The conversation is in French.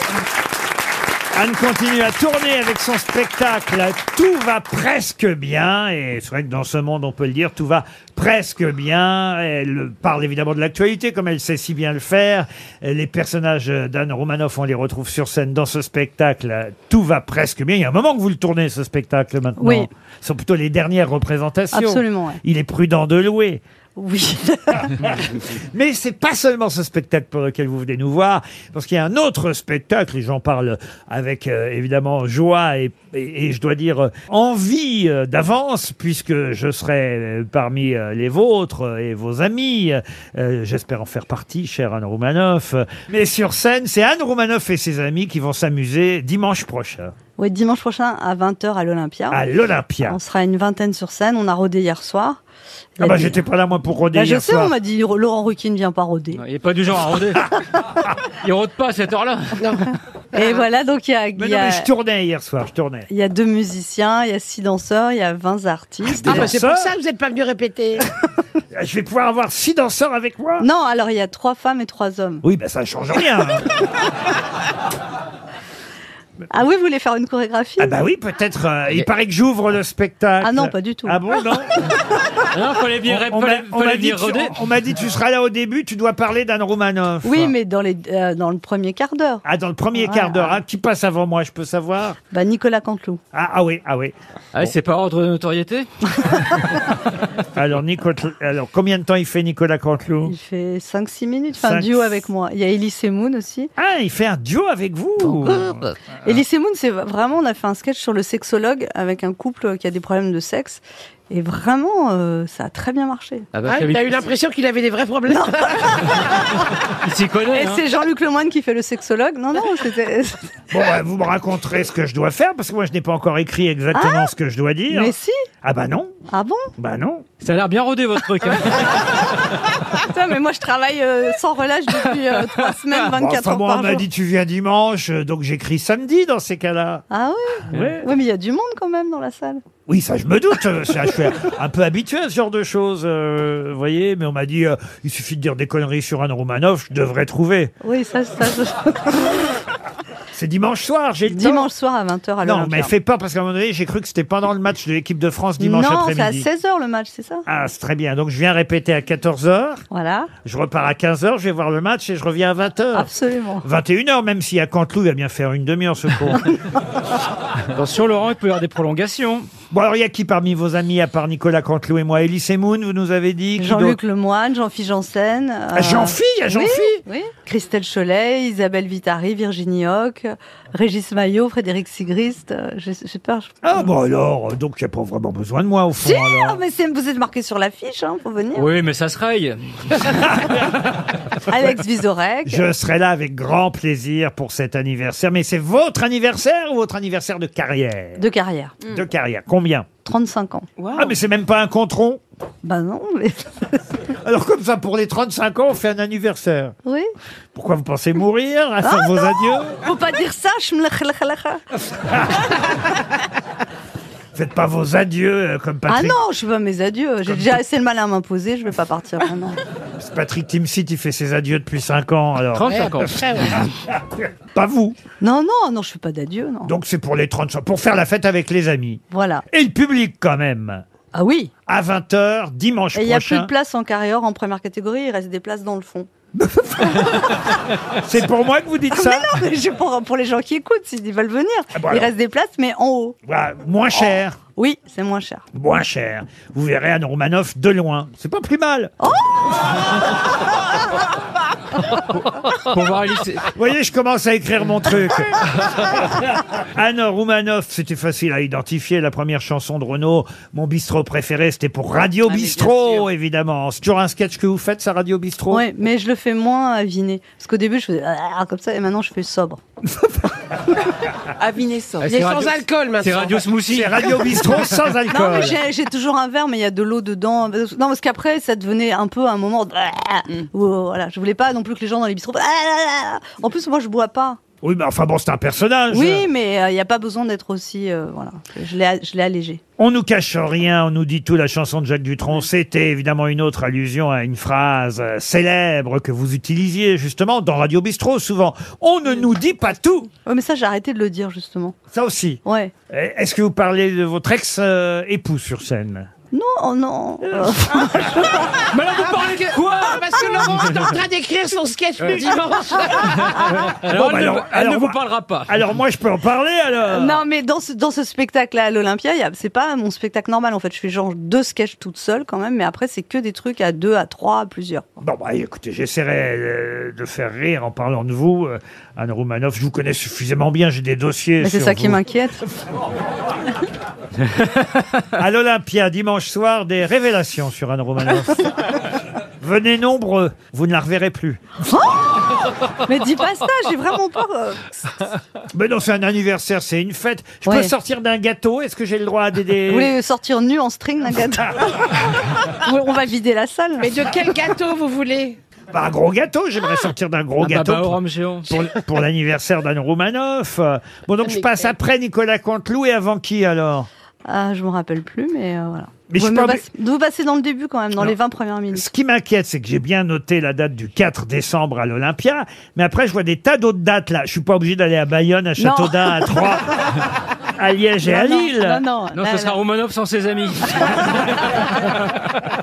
Anne continue à tourner avec son spectacle. Tout va presque bien. Et c'est vrai que dans ce monde, on peut le dire, tout va presque bien. Elle parle évidemment de l'actualité, comme elle sait si bien le faire. Les personnages d'Anne Romanoff, on les retrouve sur scène dans ce spectacle. Tout va presque bien. Il y a un moment que vous le tournez, ce spectacle, maintenant. Oui. Ce sont plutôt les dernières représentations. Absolument, ouais. Il est prudent de louer. Oui. Mais c'est pas seulement ce spectacle pour lequel vous venez nous voir, parce qu'il y a un autre spectacle, et j'en parle avec euh, évidemment joie et, et- et je dois dire euh, envie euh, d'avance, puisque je serai euh, parmi euh, les vôtres euh, et vos amis. Euh, J'espère en faire partie, chère Anne Roumanoff. Mais sur scène, c'est Anne Roumanoff et ses amis qui vont s'amuser dimanche prochain Ouais, dimanche prochain à 20h à l'Olympia. à l'Olympia. On sera une vingtaine sur scène. On a rodé hier soir. Il y Ah a bah des- j'étais pas là moi pour rôder Bah, je hier sais, soir. on m'a dit Ro- Laurent Ruquier ne vient pas roder. Non, Il n'est pas du genre à rôder. Il rôde pas à cette heure-là. Et voilà, donc il y a, il Mais y non, a- mais je tournais hier soir, je tournais. il y a deux musiciens, il y a six danseurs, il y a 20 artistes. Ah, bah, c'est Ça- pour ça que vous n'êtes pas venu répéter. Euh, Je vais pouvoir avoir six danseurs avec moi. Non, alors il y a trois femmes et trois hommes. Oui, ben ça ne change rien. hein. Ah oui, vous voulez faire une chorégraphie ah bah oui, peut-être. euh, il paraît que j'ouvre le spectacle. Ah non, pas du tout. Ah bon, non Non, fallait bien, On m'a- fallait, on m'a fallait dit, bien tu- rôder. on- on m'a dit, tu seras là au début, tu dois parler d'Anne Roumanoff. Oui, mais dans, les, euh, dans le premier quart d'heure. Ah, dans le premier Ouais, quart d'heure, ouais. hein, qui passe avant moi, je peux savoir Bah, Nicolas Canteloup. ah, ah oui, ah oui. Ah, c'est pas ordre de notoriété Alors, Nico, alors combien de temps il fait Nicolas Canteloup Il fait 5-6 minutes, enfin, Cinq- duo avec moi. Il y a Elise Moon aussi. Ah, il fait un duo avec vous Oh, bah. Ah. Elise Moon, c'est vraiment, on a fait un sketch sur le sexologue avec un couple qui a des problèmes de sexe. Et vraiment, euh, ça a très bien marché. Ah bah, Hein, Camille, T'as eu l'impression qu'il avait des vrais problèmes. Il s'y connaît. Et hein. c'est Jean-Luc Lemoyne qui fait le sexologue Non, non, c'était. Bon, bah, vous me raconterez ce que je dois faire, parce que moi, je n'ai pas encore écrit exactement ce que je dois dire. Ah, Mais si Ah bah non, Ah bon bah non. Ça a l'air bien rodé, votre truc. hein. Putain, mais moi je travaille euh, sans relâche depuis 3 semaines, Bon, Ah, 24 enfin, heures moi, on par m'a jour. dit, tu viens dimanche, euh, donc j'écris samedi dans ces cas-là. Ah oui Ouais. Oui, mais il y a du monde quand même dans la salle. Oui, ça je me doute. euh, ça, je suis un peu habitué à ce genre de choses, euh, vous voyez. Mais on m'a dit, euh, il suffit de dire des conneries sur Anne Romanoff, je devrais trouver. Oui, ça, ça. ça- C'est dimanche soir, j'ai le temps. Dimanche soir à 20h à Non, l'Olympia. mais fais pas parce qu'à un moment donné, j'ai cru que c'était pendant le match de l'équipe de France dimanche Non, c'est à après-midi. 16h le match, c'est ça Ah, c'est très bien. Donc je viens répéter à 14h, Voilà, je repars à 15h, je vais voir le match et je reviens à 20h. absolument. 21h, même si à Cantelou, il va bien faire une demi-heure ce con. Attention, Laurent, il peut y avoir des prolongations. Bon, alors, il y a qui parmi vos amis, à part Nicolas Cantelou et moi Elie Semoun, vous nous avez dit qui Jean-Luc d'autre Lemoine, Jean-Philippe Janssen. euh, Ah, Jean-Phi, il y a Jean-Phi oui, oui. Christelle Cholet, Isabelle Vitari, Virginie Hoc, Régis Maillot, Frédéric Sigrist. euh, J'ai j'ai peur. je- Ah, bon, alors, euh, donc, il n'y a pas vraiment besoin de moi, au fond. Si, alors. ah, mais c'est- vous êtes marqué sur l'affiche hein, pour venir. Oui, mais ça se raille. Alex Vizorek. Je serai là avec grand plaisir pour cet anniversaire. Mais c'est votre anniversaire ou votre anniversaire de carrière De carrière. De carrière, combien 35 ans. Ah, mais c'est même pas un contron Bah non, mais. Alors, comme ça, pour les 35 ans, on fait un anniversaire. Oui. Pourquoi vous pensez mourir à faire Ah, vos non adieux Faut pas dire ça, je me la- la- la- la- la. Faites pas vos adieux euh, comme Ah Patrick. non, je veux mes adieux. J'ai déjà assez le mal à m'imposer, je vais pas partir maintenant. Patrick Timsit, il fait ses adieux depuis 5 ans. Alors. 35 ans. Pas vous. Non, non, non, je fais pas d'adieu, non. Donc c'est pour les 35, pour faire la fête avec les amis. Voilà. Et le public quand même. Ah oui. À 20h, dimanche Et il n'y a plus prochain. de place en carrière en première catégorie, il reste des places dans le fond. C'est pour moi que vous dites Ah, ça mais non, mais je- pour, pour les gens qui écoutent, s'ils veulent venir, bon, il alors. reste des places, mais en haut. Voilà, Moins cher. Oh. Oui, c'est moins cher. Moins cher. Vous verrez Anne Romanoff de loin. C'est pas plus mal. Oh. Pour voir Elise- Vous voyez, je commence à écrire mon truc. Anne Roumanoff, c'était facile à identifier. La première chanson de Renault, mon bistrot préféré, c'était pour Radio Ah, mais bien Bistrot, évidemment. C'est toujours un sketch que vous faites, ça, Radio Bistrot Ouais, mais je le fais moins à Vinet. Parce qu'au début, je faisais ah, comme ça, et maintenant, je fais sobre. Aviné sort. Ah, Il est c'est sans radio- alcool maintenant. C'est Radio Smoothie. C'est Radio Bistrot sans Non, mais alcool. j'ai- j'ai toujours un verre, mais il y a de l'eau dedans. Non, parce qu'après, ça devenait un peu un moment. de- Mm. où, euh, voilà, je voulais pas non plus que les gens dans les bistrots. En plus, moi, je bois pas. Oui, mais enfin bon, c'est un personnage. Oui, mais euh, il n'y a pas besoin d'être aussi. euh, voilà, je l'ai je l'ai allégé. On nous cache rien, on nous dit tout. La chanson de Jacques Dutronc, c'était évidemment une autre allusion à une phrase euh, célèbre que vous utilisiez justement dans Radio Bistrot souvent. On ne nous dit pas tout. Ouais, mais ça, j'ai arrêté de le dire justement. Ça aussi. Ouais. Eh, Est-ce que vous parlez de votre ex-époux sur scène Non, oh non. Euh, Quoi Parce que Laurent est en train d'écrire son sketch du dimanche. Alors, Bon, bah elle, alors- ne, elle alors, ne moi- vous parlera pas. Alors moi, je peux en parler alors. Non, mais dans ce, dans ce spectacle-là à l'Olympia, il y a- c'est pas mon spectacle normal en fait. Je fais genre deux sketchs toute seule quand même, mais après, c'est que des trucs à deux, à trois, à plusieurs. Bon, bah écoutez, j'essaierai euh, de faire rire en parlant de vous, euh, Anne Roumanoff. Je vous connais suffisamment bien, j'ai des dossiers. Mais c'est sur ça qui vous. m'inquiète. À l'Olympia, dimanche soir, des révélations sur Anne Romanoff. Venez nombreux, vous ne la reverrez plus. mais dis pas ça, j'ai vraiment peur. euh. Mais non, c'est un anniversaire, c'est une fête. Je peux Ouais. sortir d'un gâteau, est-ce que j'ai le droit à des... des- Vous voulez sortir nu en string, la gâteau On va vider la salle. Mais de quel gâteau vous voulez Bah, un gros gâteau, j'aimerais sortir d'un gros Ah, bah, gâteau bah, au pour, rhum géant. pour- pour l'anniversaire d'Anne Romanoff. Bon, donc je passe après Nicolas Canteloup et avant qui alors Ah, je me rappelle plus, mais euh, voilà. Mais Vaut je mieux parle- passer- de vous passer dans le début quand même, dans Non. les 20 premières minutes. Ce qui m'inquiète, c'est que j'ai bien noté la date du 4 décembre à l'Olympia, mais après, je vois des tas d'autres dates là. Je suis pas obligé d'aller à Bayonne, à Châteaudun, à Troyes, à Liège et à Non, non, Lille. Non, non, Non, là, ce sera là, Romanov sans ses amis.